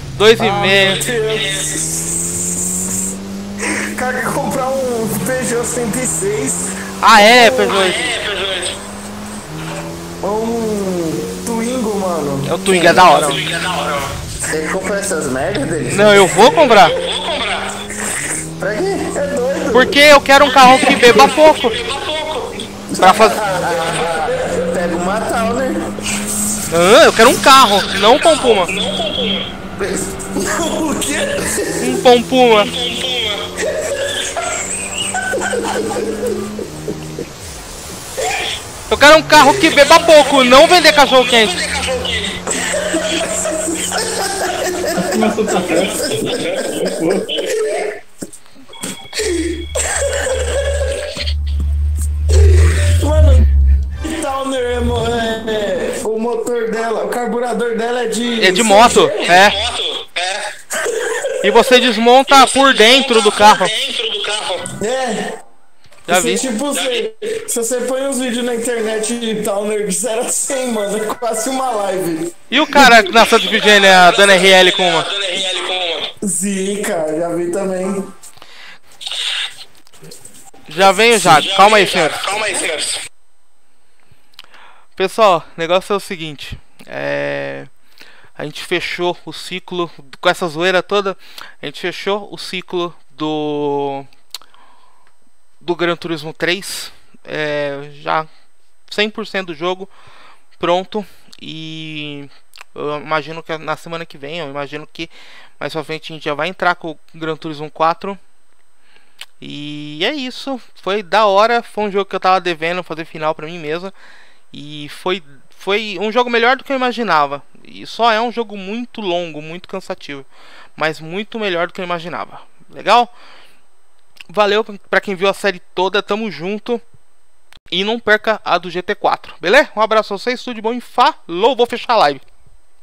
2,5. O cara quer comprar um Peugeot 106 Ah, é, Peugeot. ou um mano. É o Twingo, é da hora. Você compra essas merdas deles? Não, eu vou comprar. Vou comprar. Pra quê? É doido. Porque eu quero um carro que beba pouco. Pra fazer. Pega uma tal, né? Ah, eu quero um carro, não um Pompuma. o quê? Um Pompuma. Eu quero um carro que beba pouco, não vender cachorro quente. Começou pra trás. Mano, que Towner é, é, o motor dela, o carburador dela é de. É de moto, é. Moto. É. E você desmonta por dentro do carro. Dentro do carro. É. Já vi. Tipo, você, se você põe uns vídeos na internet de Towner de 0 a 100, mano, é quase uma live. E o cara na Santa Virgínia dando RL com uma? Dona RL com uma. Zica, já vi também. Já venho já, calma aí, senhor. Calma aí, senhores. Pessoal, o negócio é o seguinte. É. A gente fechou o ciclo com essa zoeira toda. A gente fechou o ciclo do do Gran Turismo 3. É, já 100% do jogo pronto e eu imagino que na semana que vem, eu imagino que mais pra frente a gente já vai entrar com o Gran Turismo 4. E é isso, foi da hora, foi um jogo que eu tava devendo fazer final pra mim mesmo. E foi, foi um jogo melhor do que eu imaginava. E só é um jogo muito longo, muito cansativo. Mas muito melhor do que eu imaginava. Legal? Valeu pra quem viu a série toda, tamo junto. E não perca a do GT4, beleza? Um abraço a vocês, tudo de bom e falou. Vou fechar a live.